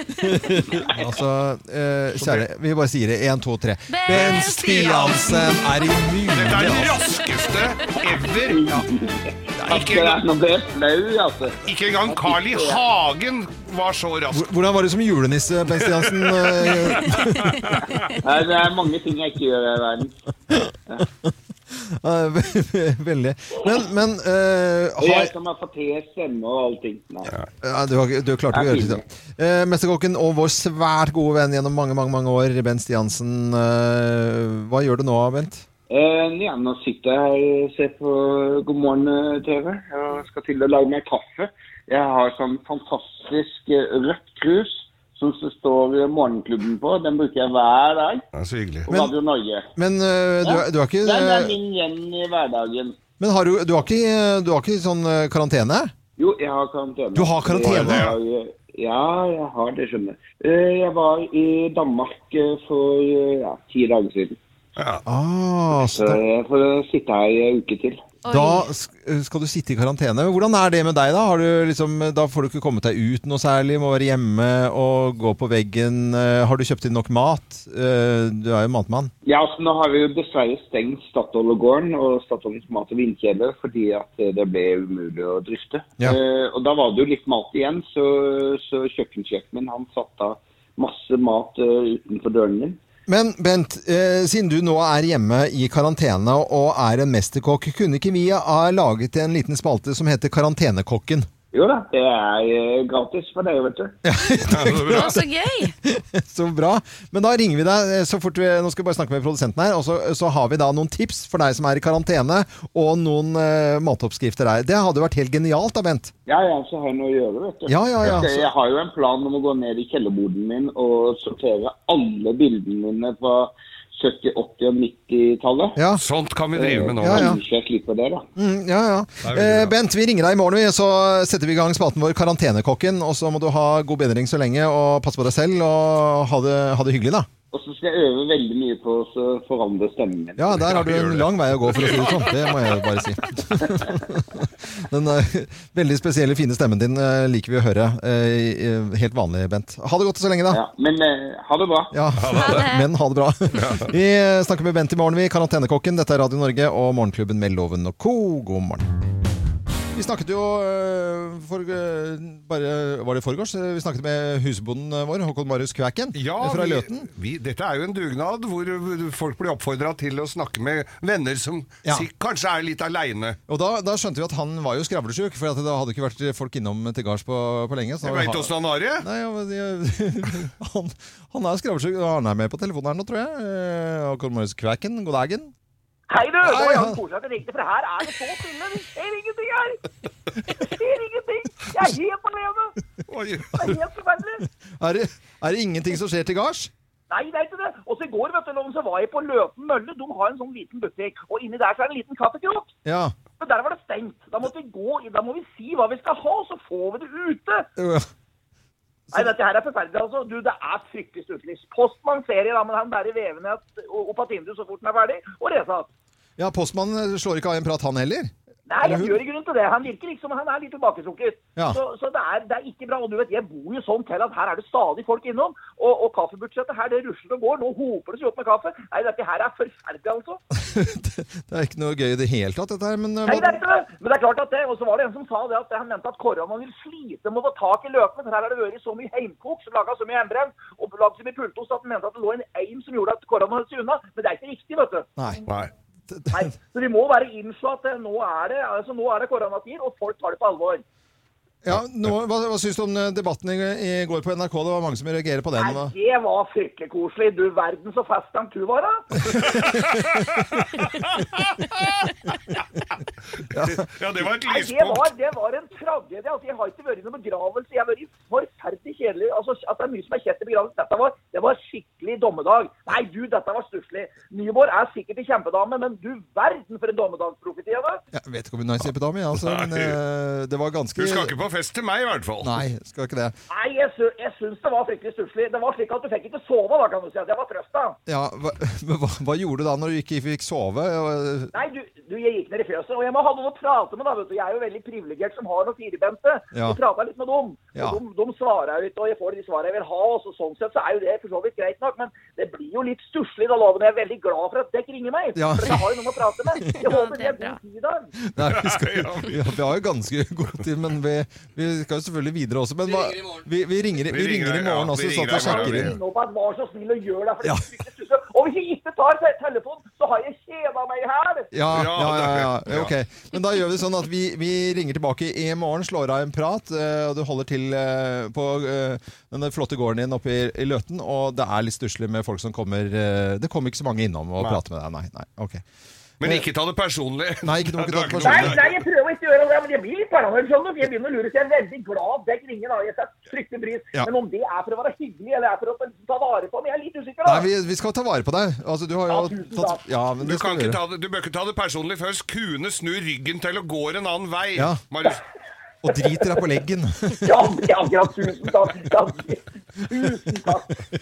Altså, eh, kjære, vi bare sier det. Én, to, tre. Bent Bent Stiansen er immun! Dette er den raskeste ever! Altså, Ikke, nå ble jeg flau, altså. ikke engang Carl I. Hagen var så rask. Hvordan var du som julenisse, Bent Stiansen? Eh, Nei, Det er mange ting jeg ikke gjør i verden. eh, ve- ve- Veldig. Men, men eh, Og jeg har, som har fått til stemme og allting. Nei. eh, du, har, du klarte ikke å gjøre det. Eh, Mesterkokken og vår svært gode venn gjennom mange mange, mange år, Bent Stiansen. eh, hva gjør du nå, Bent? Eh, ja, nå sitter jeg her og ser på God morgen eh, TV og skal til å lage meg kaffe. Jeg har sånn fantastisk eh, rødt krus som det står eh, Morgenklubben på. Den bruker jeg hver dag Det er så hyggelig. på Radio Norge. Men eh, du, er- du har ikke, Den er eh, min venn i hverdagen. men har du, du, har ikke eh, du har ikke sånn eh, karantene? Jo, jeg har karantene. Du har karantene? Jeg har- Ja, jeg har det, skjønner du. Eh, Jeg var i Danmark eh, for eh, ja, ti dager siden. Ah, Så så jeg får sitte her i en uke til. Oi. Da sk- eh, skal du sitte i karantene. Hvordan er det med deg, da? Har du liksom, da får du ikke kommet deg ut noe særlig, må være hjemme og gå på veggen. Eh, Har du kjøpt inn nok mat? Eh, Du er jo matmann. Ja, altså Nå har vi jo dessverre stengt Statoil og gården og Statoils mat- og vinkjede fordi at eh, det ble umulig å drifte. Ja. Eh, og da var det jo litt mat igjen, så, så kjøkkensjefen min han satte av masse mat eh, utenfor døren min. Men Bent, eh, siden du nå er hjemme i karantene og er en mesterkokk, kunne ikke vi ha laget en liten spalte som heter Karantenekokken? Jo da, det er eh, gratis for dere, vet du. Å, så gøy! Så bra. Men da ringer vi deg eh, så fort vi Nå skal jeg bare snakke med produsenten her. Og så, så har vi da noen tips for deg som er i karantene, og noen eh, matoppskrifter der. Det hadde vært helt genialt da, Bent. Ja ja, så har jeg noe å gjøre, vet du. Ja, ja, ja. Jeg, jeg har jo en plan om å gå ned i kjellerboden min og sortere alle bildene mine fra 70-, 80- og 90-tallet. Ja. Sånt kan vi drive med nå. Ja, ja. Kanskje jeg slipper det, da. Mm, ja, ja. Eh, Bent, vi ringer deg i morgen, vi, så setter vi i gang spalten vår Karantenekokken. Og så må du ha god bedring så lenge, og passe på deg selv, og ha det, ha det hyggelig, da. Og så skal jeg øve veldig mye på å så forandre stemmen min. Ja, der har du Ja, gjør en det. lang vei å gå, for å si det sånn. Det må jeg bare si. Den eh, veldig spesielle, fine stemmen din eh, liker vi å høre. Eh, eh, helt vanlig, Bent. Ha det godt så lenge, da. Ja, men eh, ha det bra. Ja, men ha det bra. Vi snakker med Bent i morgen, vi. Karantenekokken. Dette er Radio Norge og Morgenklubben med Loven og co. God morgen. Vi snakket jo øh, for, øh, bare, Var det i forgårs? Øh, Vi snakket med husbonden eh, vår, Håkon Marius Kvæken øh, fra vi- Løten. Vi, dette er jo en dugnad hvor øh, folk blir oppfordra til å snakke med venner som Ja. sik- kanskje er litt aleine. Og da, da skjønte vi at han var jo skravlesjuk, for at det hadde ikke vært folk innom til gards på, på lenge. så Jeg han- veit åssen han har det. Nei, ja, men jeg, han, han er skravlesjuk. og Han er med på telefonen her nå, tror jeg. Eh, Håkon Marius Kvæken, god dagen. Hei du, det var Hei, jævlig ja. koselig at jeg ringte, for her er det så stille. Det skjer ingenting her. Det skjer ingenting. Jeg er helt alene. Oi. Det er helt forferdelig. Er det, er det ingenting som skjer til gards? Nei, det er ikke det. Og så i går, vet du, Loven, så var jeg på Løten Mølle. De har en sånn liten butikk. Og inni der så er det en liten kaffekrok. Ja. Men der var det stengt. Da måtte vi gå inn. Da må vi si hva vi skal ha, så får vi det ute. Nei, dette her er forferdelig, altså. Du, det er fryktelig stutlys. Postmann ser jeg, da, men han bærer veven ned opp av vinduet så fort han er ferdig, og reiser av. ja, postmannen slår ikke av en prat, han heller. Nei, Eller han hun? gjør i grunnen til det. Han virker ikke som han er litt tilbaketrukket. Ja. Så, så det, er, det er ikke bra. Og du vet, jeg bor jo sånn til at her er det stadig folk innom. Og, og kaffebudsjettet her, det rusler og går. Nå hoper det seg opp med kaffe. Nei, dette her er forferdelig, altså. det, det er ikke noe gøy i det hele tatt, dette her. Men, eh, Nei, det hva- er ikke det. Men det er klart at det. Og så var det en som sa det at han mente at koronaen vil slite med å få tak i løkene. For her har det vært så mye heimkok som laga så mye hjemmebrent og laga så mye pultost at han mente at det lå en eim som gjorde at koronaen holdt seg unna. Men det er ikke riktig, vet du. nei. Nei. Nei. Så vi må være innse at eh, nå er det, altså, nå er det koronatider, og folk tar det på alvor. Ja, nå, hva, hva syns du om eh, debatten i, i går på NRK? Det var mange som reagerer på den. Nei, og- det var fryktelig koselig. Du verden så fast den du var, da. Ja, det var et Nei, det lyspunkt. var, det var en tragedie. Altså, jeg har ikke vært i noen begravelse. Jeg har vært i forferdelig kjedelig. Altså, at det er mye som er kjett i begravelse. Dette var, det var skikkelig dommedag. Nei, du, dette var stusslig. Nyborg er sikkert en kjempedame, men du verden for en dommedagsprofeti av det. Jeg vet ikke om hun er en kjempedame, jeg, altså, men eh, det var ganske Du skal ikke på fest til meg, i hvert fall. Nei, skal ikke det. Nei, jeg, sy jeg syns det var fryktelig stusslig. Det var slik at du fikk ikke sove, da, kan du si. at Det var trøsta. Ja, hva, men hva, hva gjorde du da når du ikke fikk sove? Og- Nei, du, du, jeg gikk ned i fjøset, og jeg må ha noen å prate med, da, vet du. Jeg er jo veldig privilegert som har noen firebente. Ja. Så prata litt med dem. Ja. Og de, de svarer ut, og jeg får de svarene jeg vil ha. Og så, sånn sett så er jo det for så vidt greit nok, men det blir jo litt stusslig da, Loven. Jeg er veldig glad for at dere ringer meg. Ja. For jeg har jo noen å prate med. Jeg håper det det er er bra. god tid i dag. Nei, vi, skal, Ja, ja. ja, vi har jo ganske god tid, men vi, vi skal jo selvfølgelig videre også. Men hva, vi, vi, ringer, i- vi ringer i morgen ja, også, vi sånn at vi ringer i morgen, sjekker vi. inn. Ring opp at vær så snill og gjør det, for det Ja. er fryktelig stusslig. Og hvis jeg ikke tar te- telefonen, så har jeg kjeda meg her. Ja, Ja, ja, ja, ja, det er det. ok. Men da gjør vi sånn at vi, vi ringer tilbake i morgen, slår av en prat, eh, og du holder til eh, på eh, denne flotte gården din oppe i, i Løten, og det er litt stusslig med folk som kommer eh, Det kommer ikke så mange innom og Nei. prater med deg. Nei, nei, ok. Men ikke ta det personlig. Nei, ikke noe- Du har ikke noe Nei, personlig. nei, jeg prøver ikke å gjøre det, men jeg blir litt paranoid, skjønner du. for Jeg begynner å lure, så jeg er veldig glad at dere ringer. da, Jeg setter fryktelig pris. Ja. Men om det er for å være hyggelig, eller er for å ta vare på meg, jeg er litt usikker. da. Nei, vi, vi skal ta vare på deg. Altså, du har Ja, jo tusen tatt takk. Ja, men Du, det kan skal du ikke gjøre. ta det, du bør ikke ta det personlig først. Kuene snur ryggen til og går en annen vei. Ja. Marius. Og driter deg på leggen. Ja, det er akkurat. Tusen takk. Ja, Tusen takk.